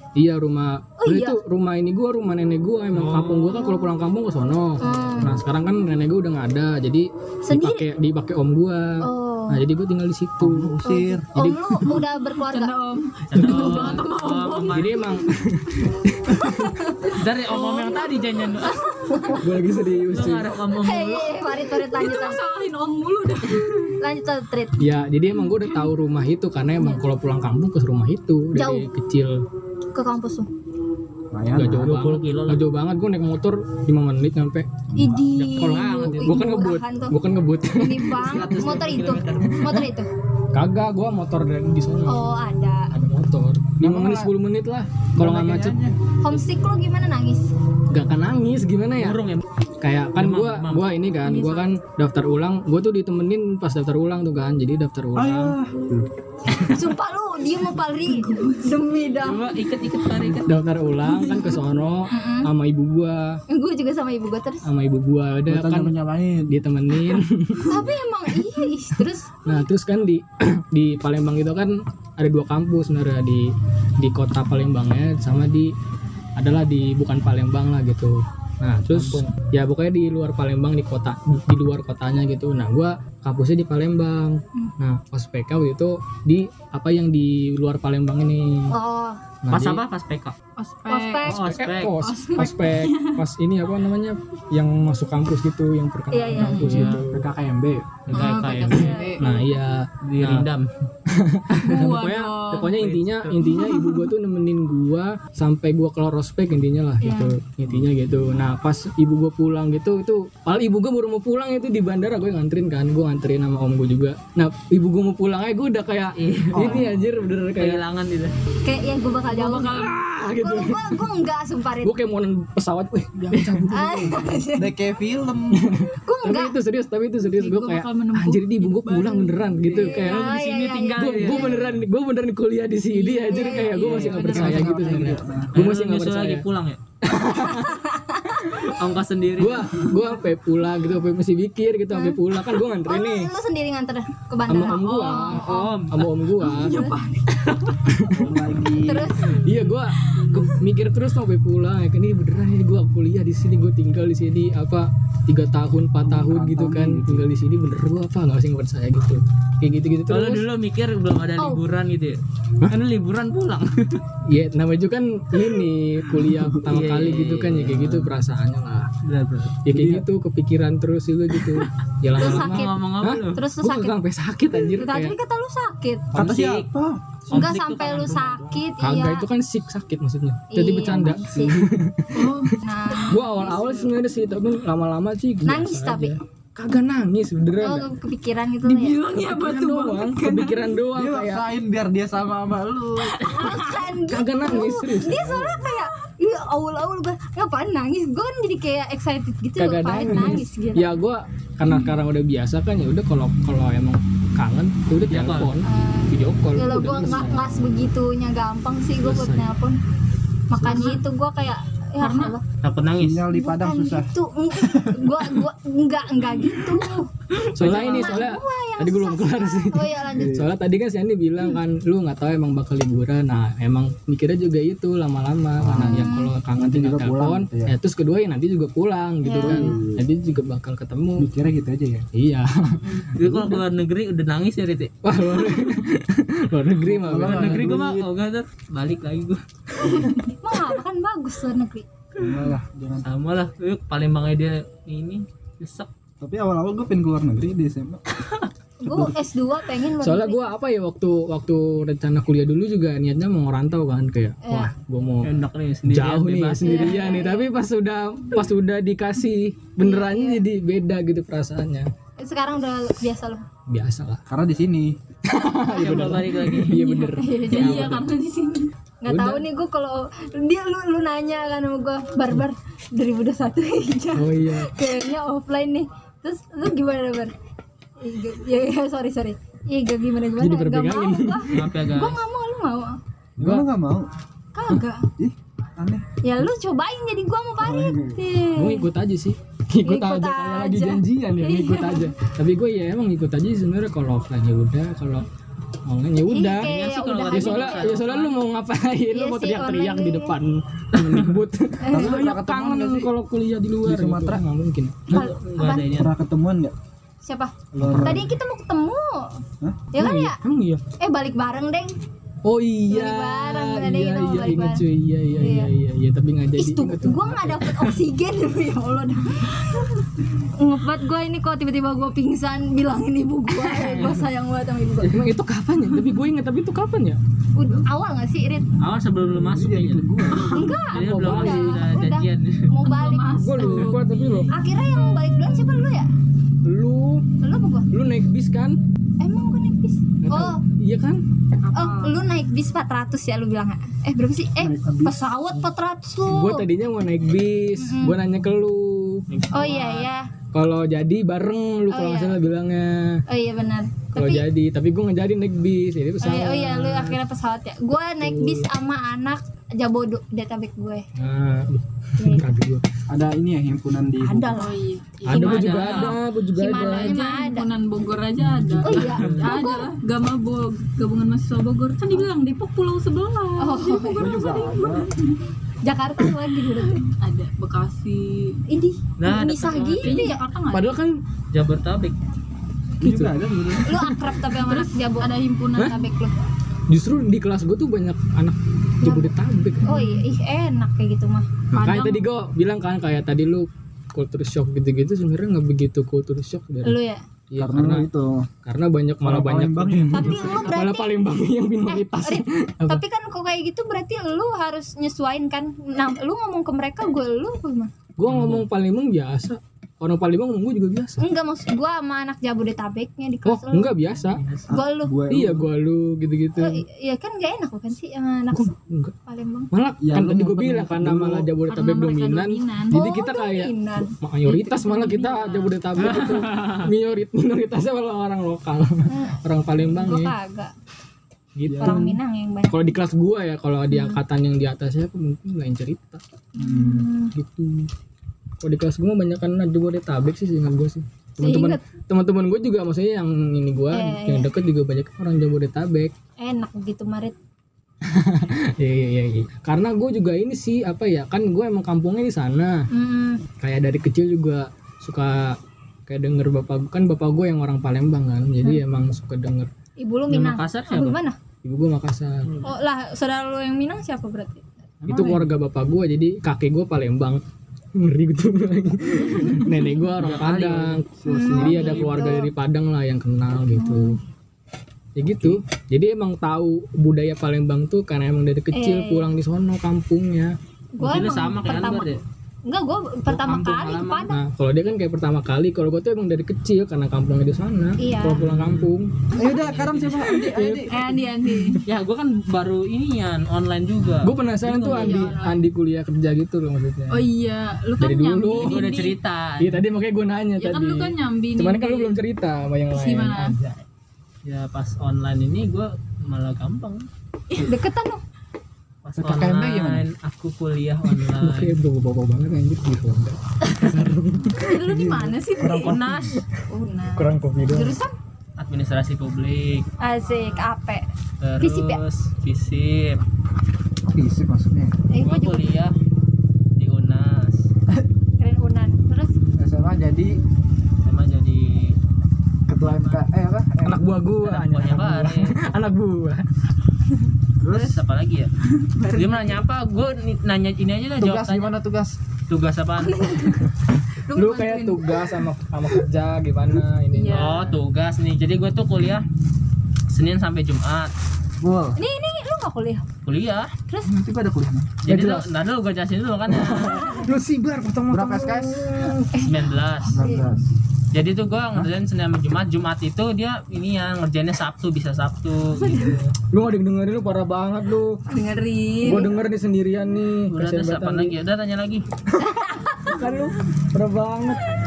iya rumah Oh, dulu iya. itu rumah ini gue rumah nenek gue emang Oh. kampung gue kan kalau pulang kampung ke sono Hmm. nah sekarang kan nenek gue udah nggak ada jadi dipakai Sendiri? dipakai om gue oh gitu. nah jadi gue tinggal di situ usir Om lu udah berkeluarga? Canda, om Canda Deket om. banget sama Om, om. om. jadi emang Dari om-om ya, yang tadi janjian lu. gue lagi serius Lu cuy. ngarep om-om Hei, dulu. hei, Farid, Farid itu lanjut lanjut masalahin om mulu dah lanjut lanjut, Farid. ya jadi emang gue udah tahu rumah itu karena emang kalau pulang kampung ke rumah itu dari kecil ke kampus tuh. nggak jauh 20 banget kilo lah. nggak jauh banget gue naik motor 5 menit nyampe Idi. kalau nggak gue kan ngebut gue kan ngebut Ini bang, motor itu, motor itu. kagak gue motor dari di sana Oh ada. ada motor 5 Kenapa menit nggak- 10 menit lah kalau nggak macet Homesick lu gimana nangis? nggak akan nangis gimana ya Burung ya? kayak kan Demam, gue demam. gua ini kan gue kan daftar ulang gue tuh ditemenin pas daftar ulang tuh kan jadi daftar ulang ayah Sumpah lu diem mau Palri. Demi dah. Coba ikat-ikat pare ikat. daftar ulang kan ke sono sama ibu gua Gue juga sama ibu gue terus. sama ibu gua udah Bukan kan nyamain ditemenin Tapi emang iya, ih, terus nah terus kan di di Palembang itu kan ada dua kampus sebenarnya di di kota Palembangnya sama di adalah di bukan Palembang lah gitu nah terus ya pokoknya di luar Palembang di kota di, di luar kotanya gitu nah gua kampusnya di Palembang nah pas PK waktu itu di apa yang di luar Palembang ini oh nah, Pas di- apa? Pas PK. ospek ospek. Oh, Eh, spek. pos, ospek, pas ini apa namanya yang masuk kampus gitu, yang perkenalan Iya, iya. kampus Iya. gitu. PKKMB Kayak Ah, kayak PKKMB. Nah iya, dirindam. Nah, Gua pokoknya, dong. pokoknya intinya intinya ibu gua tuh nemenin gua sampai gua keluar ospek intinya lah Iya. gitu, intinya gitu. Nah pas ibu gua pulang gitu itu, paling ibu gua baru mau pulang itu di bandara gue nganterin kan, gua nganterin sama om gua juga. Nah ibu gua mau pulang aja gua udah kayak ini anjir bener kayak Kehilangan itu. Kayak ya gue bakal jauh. ah gitu. Gue gue gue enggak sumpah Rid. Gue kayak mau nonton pesawat, weh jangan cabut. Ah, Udah kayak film Gue tapi enggak. itu serius, tapi itu serius gue Gua kayak bakal menempuh anjir ini ibu gue hidup baru." pulang beneran gitu Iya. kayak Ah, Di sini iya, iya, tinggal. gue ya. gue beneran gue beneran kuliah di sini anjir iya, kayak gue iya, masih nggak iya, percaya bener. gitu sebenarnya Iya. gue masih nggak Lu Hmm, nyusul percaya Nah, lagi pulang ya? Ongkos sendiri. gue gue sampai pulang gitu sampai masih mikir gitu sampai pulang kan gue Oh, nganterin lu, nih lu sendiri nganter ke sama bandara. om Oh, gue Om. sama om gue lagi iya gue Gua mikir terus sampai pulang ya kan ini beneran ya gue kuliah di sini gue tinggal di sini apa tiga tahun empat tahun gitu kan tinggal di sini bener gue apa nggak sih nggak percaya gitu kayak gitu gitu Kalau terus dulu mikir belum ada Oh. liburan gitu ya. Hah? Kan liburan pulang. ya namanya juga kan ini kuliah pertama Iya, kali iya, gitu kan ya kayak gitu perasaannya lah Benar, benar. ya kayak gitu kepikiran terus itu gitu ya Terus lama-lama sakit. Ngomong apa Hah? lu? Terus lu gue sakit. kagak sampai sakit anjir Tadi kayak kata lu sakit. Kata Homesick. siapa? Enggak Konflik tuh sampai kangen lu rumah sakit, iya. kagak itu kan sick sakit maksudnya jadi Iya, bercanda sih. Nah, gue awal-awal sebenarnya sih tapi lama-lama sih biasa Nangis tapi? kagak nangis beneran oh, dah. lu kepikiran gitu lu ya. Dibilangnya apa Kepikiran tuh? doang kepikiran doang Dia Iya, kayak maksain biar dia sama sama lu. Bukan kagak nangis serius gitu. Dia soalnya kayak iya awal-awal gue ngapain nangis? Gue kan jadi kayak excited gitu loh, kagak ngapain nangis. nangis gitu. Hmm. ya gue karena sekarang udah biasa kan ya udah kalau kalau emang kangen ya udah Iya, telepon video call Ya lo udah gue nggak selesai. nggak sebegitunya gampang sih gue buat Selesai. nelpon. Makanya itu gue kayak ya Karena Allah, Takut nangis. Iya. Sinyal di Padang bukan susah. Gitu. Gue gue nggak nggak gitu. soalnya ini Mak soalnya gua yang tadi gue belum susah. kelar sih Oh ya lanjut. soalnya tadi kan si Andi bilang kan lu nggak tahu emang bakal liburan nah emang mikirnya juga itu lama-lama karena ya kalau kangen Nanti tinggal juga pulang, telepon iya. ya terus kedua ya nanti juga pulang gitu Iya. kan nanti juga bakal ketemu Mikirnya gitu aja ya. iya Gue kalau keluar negeri udah nangis ya Riti. wah luar, luar negeri mah Keluar bener. negeri gue mah kalau enggak tuh balik lagi gue. Mau apa kan bagus luar negeri. Enggak lah, jangan. Sama lah. Gue paling bangga dia ini nyesek. Tapi awal-awal gue pengen keluar negeri di SMA. Gue S2 pengen luar soalnya negeri. gue apa ya waktu waktu rencana kuliah dulu juga niatnya mau ngerantau kan kayak Iya. wah gue mau Enak nih sendiri Oh. jauh nih bebas. sendirian nih tapi pas sudah pas sudah dikasih benerannya jadi beda gitu perasaannya Sekarang udah biasa loh. biasa lah Karena di sini. Coba balik lagi. iya bener Iya, karena di sini. Nggak tahu nih gue kalau dia lu lu nanya kan sama gue barbar 2021 hijau. oh iya gitu." kayaknya offline nih terus lu gimana ber ya, ya sorry sorry iya gak gimana gimana Jadi gak mau berpegangin. gua Maaf ya gua guys. nggak mau lu mau Gue nggak mau. kagak Ih, aneh. ya lu cobain jadi gua mau parit gue Ih. ngikut aja sih ngikut aja Ngikut kayak lagi aja. Iya. janjian ya ngikut aja tapi gue ya emang ngikut aja sih sebenarnya kalau offline ya udah kalau online ya Ih, udah Iya, kayak sih kalau ya udah nggak soalnya bisa. ya soalnya lu mau ngapain lu Iya mau sih, teriak-teriak online di deh. depan menyebut Tapi lu pernah banyak ketemuan kangen nggak sih? kalau kuliah di luar Di Sumatera? gitu. nggak mungkin Hal- Enggak apa ada ini. Pernah ketemuan nggak? siapa Luar tadi kita mau ketemu Hah? ya kan Emang ya emang iya eh balik bareng deng Oh iya. Balik bareng, iya, ada yang iya, mau balik ingat bareng. cuy. Iya, iya, iya, Iya. iya, iya, tapi nggak jadi. Ih, tuh, ingat tuh. gue nggak dapet oksigen ya Allah dah. Ngepet gue ini kok tiba-tiba gue pingsan bilangin ibu gue, gue sayang banget sama ibu gue. Emang itu kapan ya? Tapi gue inget tapi itu kapan ya? Udah, awal nggak sih Rit? Awal sebelum lu masuk Iya, aja. gitu gue. Enggak, Jadi lu belum udah, udah udah. janjian. mau balik. Gue lupa tapi lo. Akhirnya yang balik duluan siapa lu ya? Lu Lu apa gue? lu naik bis kan? Emang gue naik bis? Nggak tahu. Oh, Iya kan? oh, lu naik bis 400 ya lu bilang Eh berapa sih? Eh Naik bis. pesawat 400 lu. Gue tadinya mau naik bis. Oh. Mm-mm. Gue nanya ke lu. Oh iya iya, Kalau jadi bareng lu Oh, kalau nggak iya. salah bilangnya. oh iya benar. Kalau Tapi jadi, tapi gue nggak jadi naik bis. Jadi Oh iya, pesawat. oh iya, lu akhirnya pesawat ya. Gue naik bis sama anak Jabodetabek gue. Nah, aduh, Iya. kaget gue. Ada ini ya himpunan di. Ada lah. Oh iya. Ada gue Gimana? juga ada, gue juga ada. Gimana? aja Emang ada? himpunan Bogor aja ada Oh iya. ada lah Gama Bog gabungan mahasiswa Bogor kan dibilang Depok pulau sebelah Oh, Gue iya. juga ada. Jakarta lagi dulu. ada Bekasi Ini Nah, misah deket banget. gitu kayaknya ya. Jakarta nggak ada Padahal kan Jabodetabek. Gue juga ada. menurut Lu akrab tapi sama anak terus Jabo. ada himpunan Hah? Tabek lu. justru di kelas gue tuh banyak anak Jabodetabek. Oh iya, ih enak kayak gitu mah. Makanya Padang. tadi gue bilang kan kayak tadi lu culture shock gitu-gitu sebenarnya nggak begitu culture shock dari Lu ya. Iya, karena, karena itu karena banyak malah Orang banyak Palembang yang- Tapi lu malah berarti Eh, paling banyak yang minoritas. Rit, Apa? tapi kan kok kayak gitu berarti lu harus nyesuain kan. Nah, lu ngomong ke mereka gue lu apa gimana? Gue ngomong Palembang biasa, orang Palembang ngomong gue juga biasa. Enggak maksud gue sama anak Jabodetabeknya di Oh kelas lu. enggak biasa, Gue lu. gue iya gue lu gitu-gitu. Lu- Iya kan gak enak bukan sih sama anak Gua enggak. Palembang. Malah Ya, kan lu tadi gue nonton bilang dulu. karena malah Jabodetabek Karena mereka dominan, dominan. jadi Oh, kita kayak dominan. mayoritas malah kita Jabodetabek itu minorit minoritasnya malah orang lokal, orang Palembang Gue ya. kagak. Gitu. Orang Minang yang banyak. kalau di kelas gua ya kalau di angkatan yang di atasnya aku mungkin lain cerita gitu kalau di kelas gua banyak kan Jabodetabek sih seingat gua sih teman-teman Seingat. teman-teman gua juga maksudnya yang ini gua Eh, yang deket juga banyak orang Jabodetabek Enak gitu Marit. Iya iya iya. iya. Karena gue juga ini sih apa ya kan gue emang kampungnya di sana. Hmm. Kayak dari kecil juga suka kayak denger bapak kan bapak gue yang orang Palembang kan. Jadi emang suka denger Ibu lu Nama Minang. kasar Ibu siapa? mana? ibu gue Makassar. Oh lah, saudara lu yang Minang siapa berarti? ya? Itu keluarga bapak gue jadi kakek gue Palembang. Ngeri gitu. Nenek gue orang ya. Padang. Jadi gitu. ada keluarga dari Padang lah yang kenal gitu. Ya gitu. Jadi emang tahu budaya Palembang tuh karena emang dari kecil Eh. pulang di sono kampungnya. Gua Mungkin emang sama kayak pertama. Anwar ya. Enggak, gua pertama kampung kali ke halaman. Padang. Nah, kalau dia kan kayak pertama kali, kalau gue tuh emang dari kecil karena kampungnya di sana. Iya. Kalau pulang kampung, Ayo udah, sekarang siapa? Andi, ayo Andi. Eh, Andi, Andi. Ya, gua kan baru ini Yan, online juga. gue penasaran tuh Iya, Andi, orang. Andi kuliah kerja gitu loh maksudnya. Oh iya, lu kan Dari dulu. nyambi Gua udah di- cerita. Iya tadi makanya gue nanya Ya kan tadi. lu kan nyambi Cuman nih kan lu di- belum cerita sama yang Terus lain. gimana? Ya pas online ini gua malah gampang. Eh, Deketan dong. Pas PPKM -nya gimana? online, aku kuliah Oke, online. bro, bawa banget anjir di Honda. Lu di mana sih? Di- Orang Komnas, Una. Kurang kopi doang. Jurusan administrasi publik, Asik, ape. terus Fisip ya? fisip. Fisik maksudnya. Eh, Gua gua juga kuliah di Unas. keren Unan. Terus SMA jadi Sama jadi ketua MK eh apa? Eh, Anak buah gue, anak buahnya bareng. anak buah. Terus apa lagi ya? Dia mau nanya apa? Gue nanya ini aja lah tugas jawabannya. gimana tugas? Tugas apaan? Lu kan kayak tugas sama sama kerja gimana ini? Iya. Oh, tugas nih. Jadi gue tuh kuliah Senin sampai Jumat. Full. ini ini lu gak kuliah. Kuliah. Nanti gua ada kuliah. Jadi Ya, tuh, ntar dulu gue jelasin dulu kan ya. Lu sibar potong Berapa SKS? 19. 19. Jadi tuh gue ngerjain Senin sampai Jumat. Jumat itu dia ini ya ngerjainnya Sabtu bisa Sabtu gitu. Lu gak dengerin lu parah banget lu. dengerin. Gua denger nih sendirian nih. Udah kasihan terus banget apa Andi. lagi? Udah tanya lagi. Kan lu parah banget.